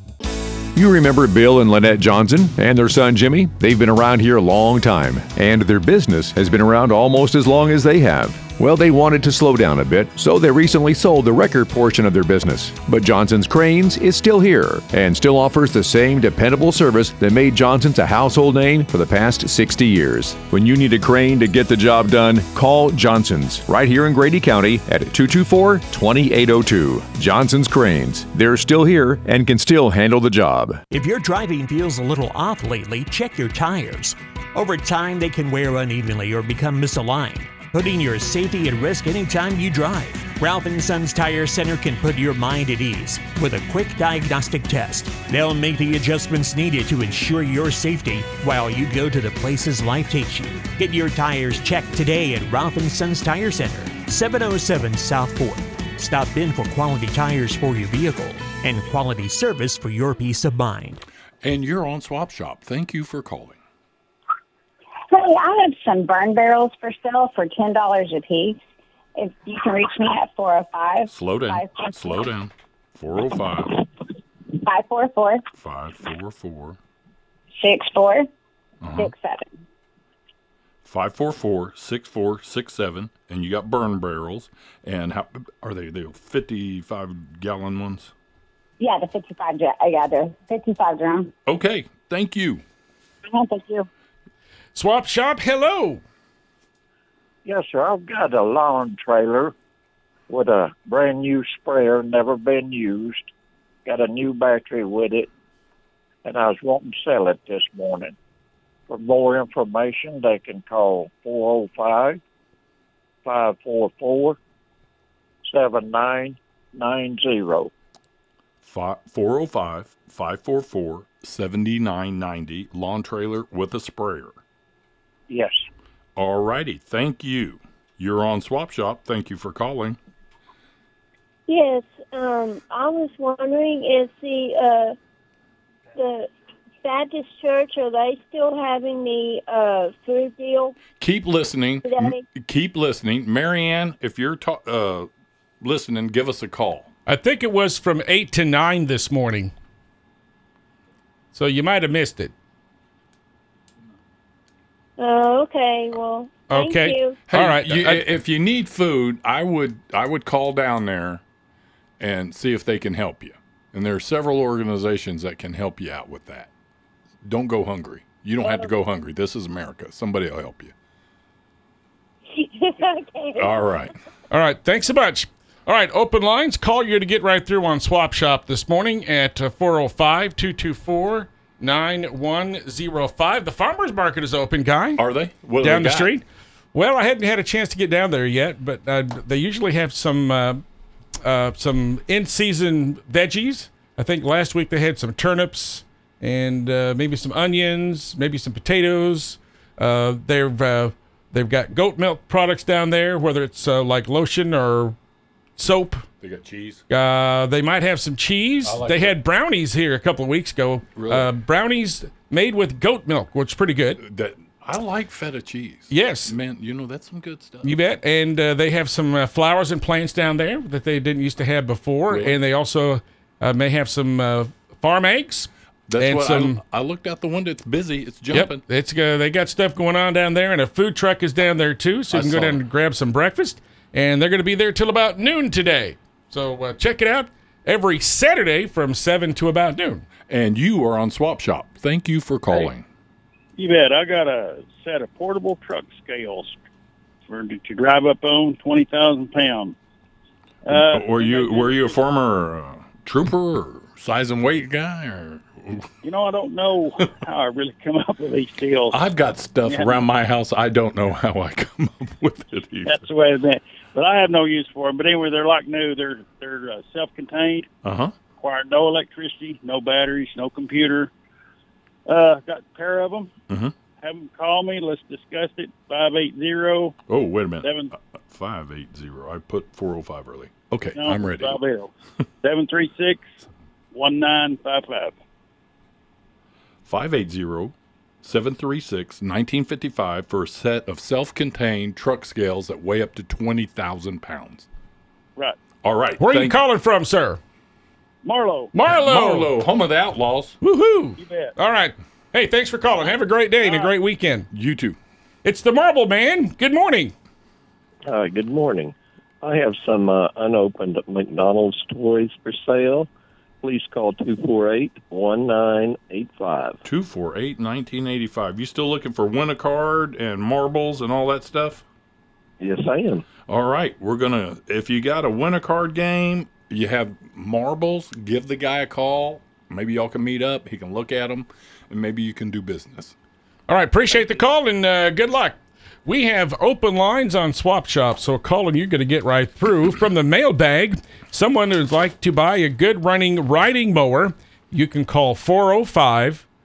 You remember Bill and Lynette Johnson and their son Jimmy? They've been around here a long time, and their business has been around almost as long as they have. Well, they wanted to slow down a bit, so they recently sold the record portion of their business. But Johnson's Cranes is still here and still offers the same dependable service that made Johnson's a household name for the past 60 years. When you need a crane to get the job done, call Johnson's right here in Grady County at 224 2802. Johnson's Cranes. They're still here and can still handle the job. If your driving feels a little off lately, check your tires. Over time, they can wear unevenly or become misaligned, putting your safety at risk anytime you drive. Ralph and Sons Tire Center can put your mind at ease with a quick diagnostic test. They'll make the adjustments needed to ensure your safety while you go to the places life takes you. Get your tires checked today at Ralph and Sons Tire Center, 707 South 4th. Stop in for quality tires for your vehicle and quality service for your peace of mind. And you're on Swap Shop. Thank you for calling. Hey, I have some burn barrels for sale for ten dollars a piece. If you can reach me at four oh five. Slow down. Slow down. 405 Five four four 544 six four Uh-huh. six seven. 544 6467. And you got burn barrels. And how are they? They 55 gallon ones? Yeah, the fifty five I got the fifty five drum. Okay. Thank you. I Oh, don't think you Swap shop, hello. Yes, sir. I've got a lawn trailer with a brand new sprayer, never been used. Got a new battery with it, and I was wanting to sell it this morning. For more information, they can call 405 544 7990. 405 544 7990. Lawn trailer with a sprayer. Yes. All righty. Thank you. You're on Swap Shop. Thank you for calling. Yes, um, I was wondering is the uh, the Baptist Church are they still having the uh, food deal? Keep listening. Daddy. M- keep listening. Marianne, if you're ta- uh, listening, give us a call. I think it was from 8 to 9 this morning. So you might have missed it. Oh, okay. Well, thank Okay. you. Hey, uh, All right. you- I- if you need food, I would I would call down there and see if they can help you. And there are several organizations that can help you out with that. Don't go hungry. You don't have to Oh. go hungry. This is America. Somebody will help you. okay. All right. All right. Thanks a bunch. All right. Open lines. Call you to get right through on Swap Shop this morning at uh, 405 224 9105. The farmer's market is open, guy. Are they What do down they the got? street. Well, I hadn't had a chance to get down there yet, but uh, they usually have some uh, uh, some in season veggies. I think last week they had some turnips and uh, maybe some onions, maybe some potatoes. Uh, they've uh, they've got goat milk products down there, whether it's uh, like lotion or soap. They got cheese. Uh, they might have some cheese. like they that. had brownies here a couple of weeks ago. Really? Uh, brownies made with goat milk, which is pretty good. That I like feta cheese. Yes. man. You know that's some good stuff. You bet. And uh, they have some uh, flowers and plants down there that they didn't used to have before. Really? And they also uh, may have some uh, farm eggs. that's and what some- I, I looked out the window. It's busy. It's jumping. Yep. It's, uh, they got stuff going on down there. And a food truck is down there too. So I you can go saw down it. and grab some breakfast. And they're going to be there till about noon today. So uh, check it out every Saturday from 7 to about noon. And you are on Swap Shop. Thank you for calling. You bet. I got a set of portable truck scales for to drive up on twenty thousand pound. Uh, were you were you a former uh, trooper or size and weight guy or you know, I don't know how I really come up with these deals. I've got stuff Yeah. around my house. I don't know how I come up with it either. That's the way it's been. But I have no use for them. But anyway, they're like new. They're they're uh, self-contained. Uh huh. Require no electricity, no batteries, no computer. Uh, got a pair of them. Mhm. Have them call me. Let's discuss it. Five eight zero Oh wait a minute. seven. Five eight zero. I put four oh five early. Okay, I'm ready. Seven three six one nine five five. Five eight zero 736 1955 for a set of self contained truck scales that weigh up to 20,000 pounds. Right. All right. Where are you thank- calling from, sir? Marlo. Marlo. Marlo, home of the outlaws. Woohoo. You bet. All right. Hey, thanks for calling. Have a great day and a great weekend. You too. It's the Marble Man. Good morning. Uh, good morning. I have some uh, unopened McDonald's toys for sale. Please call 248 1985. 248 1985. You still looking for win a card and marbles and all that stuff? Yes, I am. All right. We're going to, if you got a win a card game, you have marbles, give the guy a call. Maybe y'all can meet up. He can look at them and maybe you can do business. All right. Appreciate the call and uh, good luck. We have open lines on Swap Shop, so a call and you're going to get right through from the mailbag. Someone who'd like to buy a good running riding mower, you can call 405